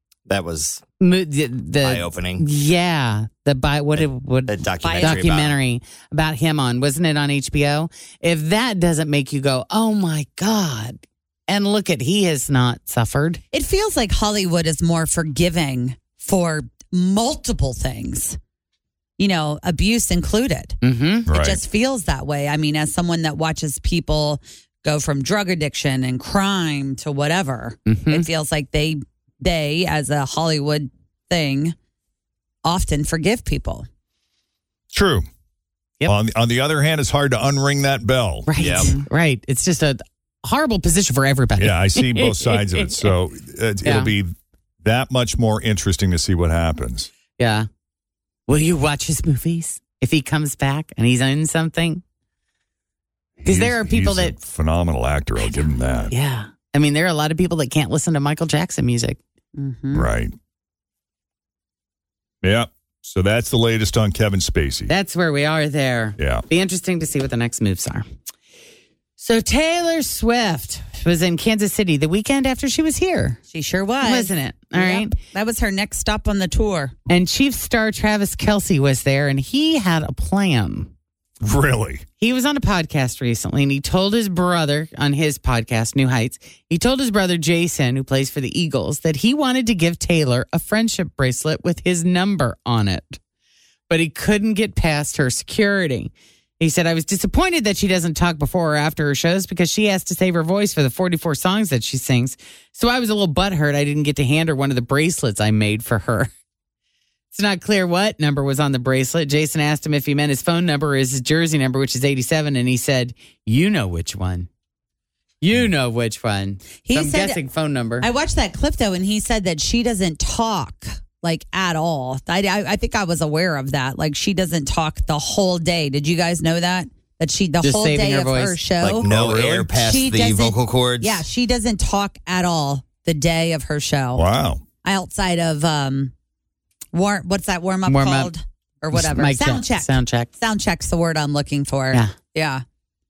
That was mo- the, the eye-opening. Yeah, the bi- what it- what The documentary documentary about him on wasn't it on HBO? If that doesn't make you go, oh my god, and look at he has not suffered. It feels like Hollywood is more forgiving for multiple things, you know, abuse included. Mm-hmm. It Right. just feels that way. I mean, as someone that watches people go from drug addiction and crime to whatever, Mhm. Mm-hmm. it feels like they they as a Hollywood thing often forgive people. True. Yep. On, on the other hand, it's hard to unring that bell. Right, right. It's just a horrible position for everybody. Yeah, I see both sides of it. So it, Yeah. it'll be that much more interesting to see what happens. Yeah. Will you watch his movies if he comes back and he's in something? Because there He's- are people he's a that, phenomenal actor. I'll give him that. yeah. I mean, there are a lot of people that can't listen to Michael Jackson music. Mm-hmm. Right. Yeah. So that's the latest on Kevin Spacey. That's where we are there. yeah. Be interesting to see what the next moves are. So Taylor Swift was in Kansas City the weekend after she was here, She sure was. wasn't it? All right. Yep. That was her next stop on the tour. And Chief star Travis Kelsey was there, and he had a plan. Really? He was on a podcast recently and he told his brother on his podcast, New Heights, he told his brother Jason, who plays for the Eagles, that he wanted to give Taylor a friendship bracelet with his number on it, but he couldn't get past her security. He said, I was disappointed that she doesn't talk before or after her shows because she has to save her voice for the 44 songs that she sings. So I was a little butthurt I didn't get to hand her one of the bracelets I made for her. It's not clear what number was on the bracelet. Jason asked him if he meant his phone number or his jersey number, which is 87, and he said, You know which one. You know which one. Hmm. He so I'm said- guessing phone number. I watched that clip though, and he said that she doesn't talk like at all. I, I, I think I was aware of that. Like she doesn't talk the whole day. Did you guys know that? That she the Just whole saving day her of voice. her show. like no Oh, really? air past She the doesn't- vocal cords. Yeah, she doesn't talk at all the day of her show. Oh. Wow. Outside of um warm what's that warm up Warm up. called? Or whatever. Mic sound check. Sound-, Sound check. check's the word I'm looking for. Yeah. Yeah.